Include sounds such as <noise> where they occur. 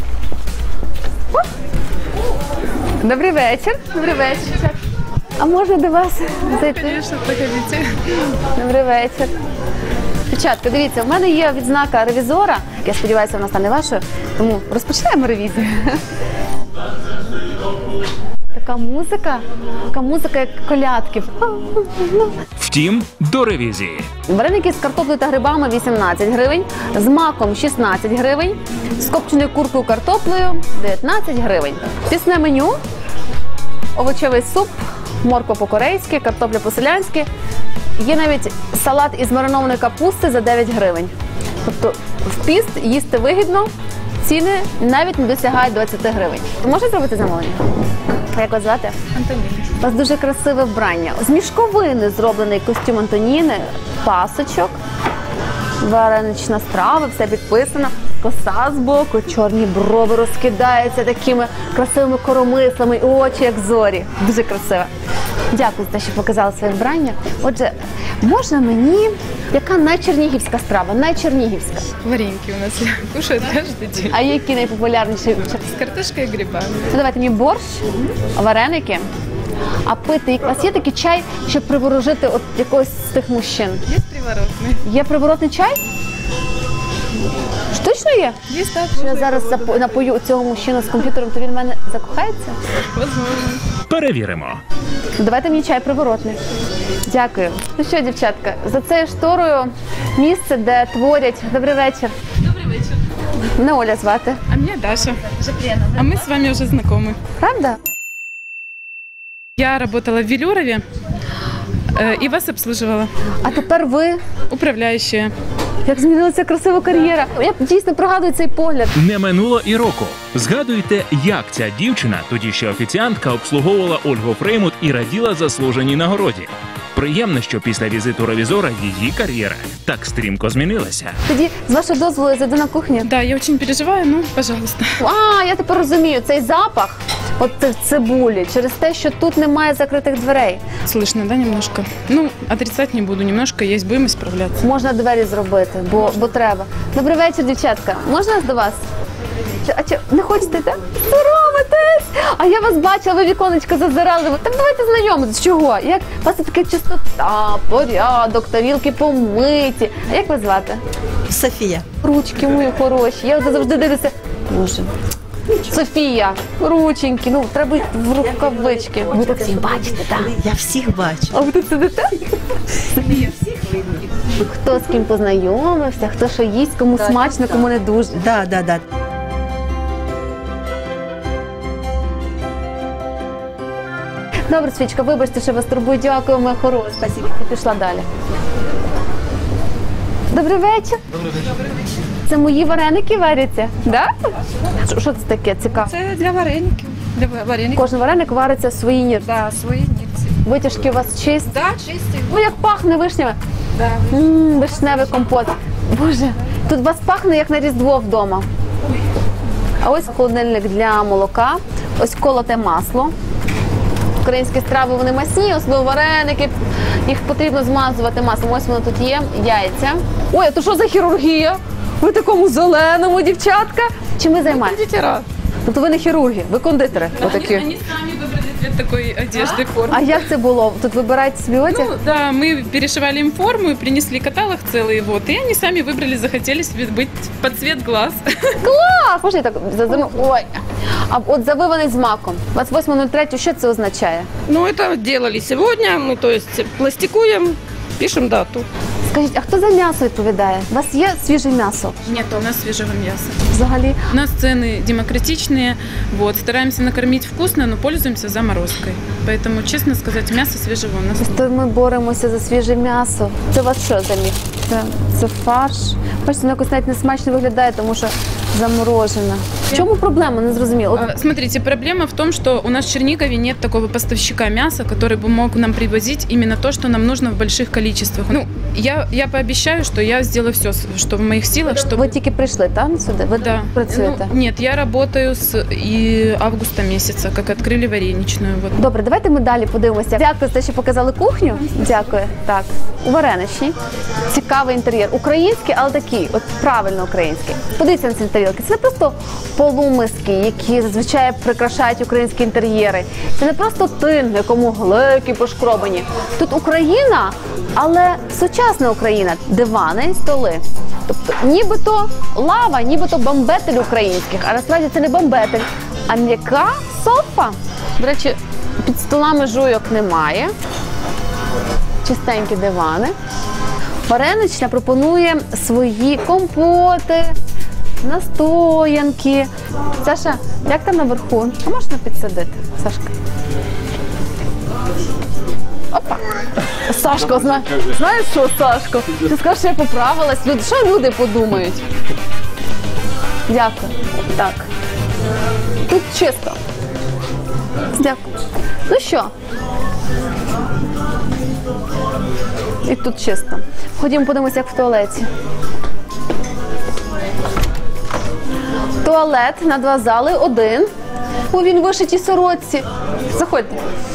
Добрий вечір. Добрий вечір. А можна до вас зайти? Конечно, проходите. Добрий вечір. Дівчатка, дивіться, в мене є відзнака ревізора. Я сподіваюся, вона стане вашою. Тому розпочинаємо ревізію. Така музика, така музика, як колядків. Втім, до ревізії. Вареники з картоплею та грибами 18 гривень, з маком 16 гривень, з копченою куркою картоплею 19 гривень. Пісне меню, овочевий суп, морква по-корейськи, картопля по-селянськи. Є навіть салат із маринованої капусти за 9 гривень. Тобто в піст їсти вигідно, ціни навіть не досягають 20 гривень. Можете зробити замовлення? Як вас звати? Антоніна. У вас дуже красиве вбрання. З мішковини зроблений костюм Антоніни, пасочок, варенична страва, все підписано. Коса з боку, чорні брови розкидаються такими красивими коромислами, і очі, як зорі. Дуже красиве. Дякую за те, що показали своє вбрання. Отже, можна мені, яка найчернігівська страва? Найчернігівська. Вареньки у нас <laughs> кушають каждый день. А які найпопулярніші? З картошкою і грибами. Ну, давайте мені борщ, вареники. А пити, у вас є такий чай, щоб приворожити от якогось з тих мужчин? Є приворотний. Є приворотний чай? Штучно є? Є так. Що я зараз запо- напою цього мужчину з комп'ютером, то він в мене закохається? Перевіримо. Давайте мені чай приворотний. Дякую. Ну що, дівчатка, за цією шторою місце, де творять. Добрий вечір. Добрий вечір. Мене Оля звати. А меня Даша. А ми з вами вже знакомы. Правда? Я работала в Велюрове э, и вас обслуживала. А тепер ви. Управляющая. Як змінилася красива кар'єра. Я дійсно пригадую цей погляд. Не минуло і року. Згадуйте, як ця дівчина, тоді ще офіціантка, обслуговувала Ольгу Фреймут і раділа заслуженій нагороді. Приємно, що після візиту ревізора її кар'єра так стрімко змінилася. Тоді, з вашого дозволу, я зайду на кухню. Да, я очень переживаю, ну, пожалуйста. А, я тепер розумію, цей запах от цибулі через те, що тут немає закритих дверей. Слышно, да, немножко? Ну, отрицать не буду, немножко есть, будем исправляться. Можна двері зробити, бо, бо треба. Добрий вечір, дівчатка. Можна до вас? А чи не хочете, так? Соромитесь! А я вас бачила, ви віконечко зазирали. Так давайте знайомитись. Чого? Як у вас така чистота, порядок, тарілки помиті. А як вас звати? Софія. Ручки мої хороші. Я завжди дивлюся. Боже. Софія, рученьки, ну треба в рукавички. Ви так всіх бачите, так? Я всіх бачу. А ви тут сидите? Хто з ким познайомився, хто що їсть, кому смачно, кому не дуже. Да, да, да. Добре, свічка, вибачте, що вас турбую. Дякую, моя хороша. Спасибо. Я пішла далі. Добрий вечір. Добрий вечір. Це мої вареники варяться, да? Що- Що це таке? Цікаво. Це для вареників. Для вареників. Кожен вареник вариться в своїй нірці. Да, свої нірці. Витяжки у вас чисті. Да, чисті. Ну, як пахне вишнями. Да. Мм, вишневий компот. Боже, тут вас пахне як на Різдво вдома. А ось холодильник для молока, ось колоте масло. Українські страви вони масні, особливо вареники. Їх потрібно змазувати маслом. Ось воно тут є, яйця. Ой, а то що за хірургія? Ви такому зеленому, дівчатка. Чим ви займаєтесь? Тобто ви не хірурги, ви кондитери. Отакі. Они, они сами выбрали цвет. А як це було? Тут вибирають собі ну, одяг? Ну, да, мы перешивали им форму и принесли каталог целый, вот, І они самі вибрали, захотели себе быть под цвет глаз. <laughs> Клас! Можна я так зазиму? Ой. А от завиваний з маком. 28.03, що це означає? Ну, это делали сегодня, мы, то есть, пластикуем, пишем дату. Скажіть, а хто за м'ясо відповідає? У вас є свіже м'ясо? Нет, у нас свежего мяса. Взагалі, У нас цены демократичные, вот, стараемся накормить вкусно, но пользуемся заморозкой. Поэтому, честно сказать, мясо свежего у нас то ми боремося за свіже м'ясо. Це у вас що за міф? Це, це фарш. Бачите, воно ну, якось навіть не смачно виглядає, тому що заморожена. В чем проблема? Не зрозуміло. Смотрите, проблема в том, что у нас в Чернигове нет такого поставщика мяса, который бы мог нам привозить іменно то, що нам нужно в больших количествах. Ну, я, я пообещаю, что я сделаю все, что в моих силах. Чтобы... Вы тільки прийшли там сюди? Вы да. працюєте? Ну, нет, я работаю с и августа місяця, как відкрили вареничную. Вот. Добре, давайте ми далі подивимося. Дякую, за те, що показали кухню. Дякую. Так. У вареничній. Цікавий інтер'єр. Український, але такий, от правильно український. Подивіться на цей інтер'єр тарілки. Це не просто полумиски, які зазвичай прикрашають українські інтер'єри. Це не просто тин, якому глеки пошкробані. Тут Україна, але сучасна Україна, дивани столи. Тобто, нібито лава, нібито бомбетель українських, а насправді це не бомбетель, а м'яка софа. До речі, під столами жуйок немає. Чистенькі дивани. Варенична пропонує свої компоти, настоянки. Саша, як там наверху? А можна підсадити, Сашка? Опа. Сашко, зна... знаєш що, Сашко? Ти скажеш, що я поправилась. Що люди подумають? Дякую. Так. Тут чисто. Дякую. Ну що? І тут чисто. Ходімо подивимося, як в туалеті. Туалет на два зали один. О, він вишитій сорочці. Заходьте.